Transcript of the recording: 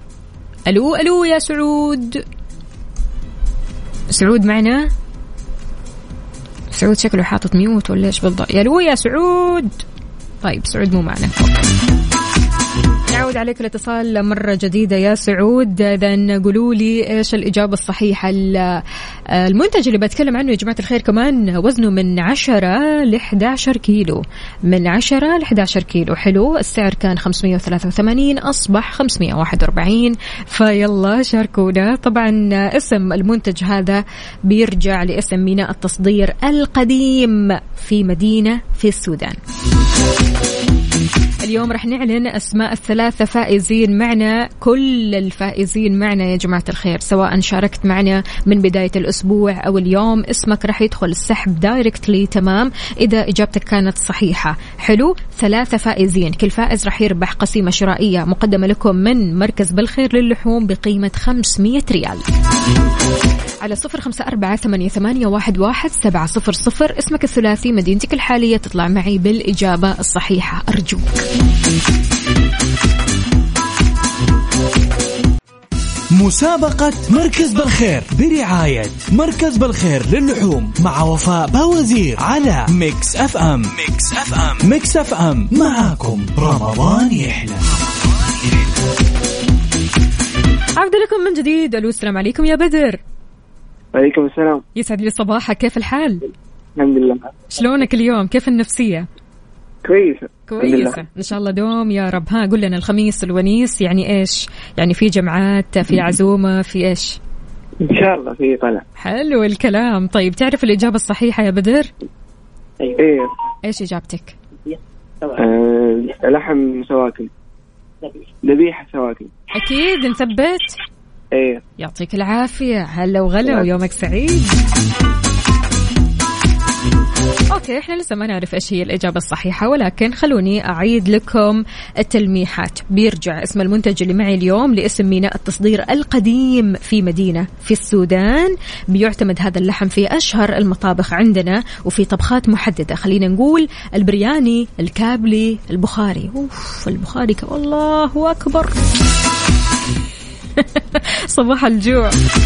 ألو ألو يا سعود. سعود معنا؟ سعود شكله حاطط ميوت ولا إيش بالضبط؟ يا ألو يا سعود. طيب سعود مو معنا. نعود عليك الاتصال مرة جديدة يا سعود. إذا قولوا لي إيش الإجابة الصحيحة المنتج اللي بتكلم عنه يا جماعة الخير كمان؟ وزنه من 10 ل 11 كيلو. من 10 ل 11 كيلو. حلو. السعر كان 583 أصبح 541 فيلا شاركونا. طبعا اسم المنتج هذا بيرجع لاسم ميناء التصدير القديم في مدينة في السودان. اليوم رح نعلن أسماء الثلاثة فائزين معنا كل الفائزين معنا يا جماعة الخير سواء شاركت معنا من بداية الأسبوع أو اليوم اسمك رح يدخل السحب دايركتلي تمام؟ إذا إجابتك كانت صحيحة. حلو؟ ثلاثة فائزين كل فائز رح يربح قسيمة شرائية مقدمة لكم من مركز بالخير للحوم بقيمة 500 ريال. على صفر خمسة أربعة ثمانية, ثمانية واحد, واحد سبعة صفر صفر. اسمك الثلاثي مدينتك الحالية تطلع معي بالإجابة الصحيحة. أرجوك مسابقة مركز بالخير. برعاية مركز بالخير للحوم مع وفاء باوزير على ميكس أف أم. ميكس أف أم. ميكس أف أم. معاكم. رمضان يحلى. عودة لكم من جديد. ألو السلام عليكم يا بدر. وعليكم السلام يسعد لي صباحك كيف الحال؟ الحمد لله شلونك اليوم؟ كيف النفسية؟ كويسة كويسة إن شاء الله دوم يا رب ها قول لنا الخميس الونيس يعني إيش؟ يعني في جمعات في عزومة في إيش؟ إن شاء الله في طلع حلو الكلام طيب تعرف الإجابة الصحيحة يا بدر؟ إيه إيش إجابتك؟ آه لحم سواكن ذبيحة سواكن أكيد نثبت إيه. يعطيك العافية. هلا وغلا ويومك سعيد. أوكي إحنا لسه ما نعرف إيش هي الإجابة الصحيحة ولكن خلوني أعيد لكم التلميحات. بيرجع اسم المنتج اللي معي اليوم لاسم ميناء التصدير القديم في مدينة في السودان. بيعتمد هذا اللحم في أشهر المطابخ عندنا وفي طبخات محددة. خلينا نقول البرياني الكابلي البخاري. أوف البخاري والله أكبر. صباح الجوع.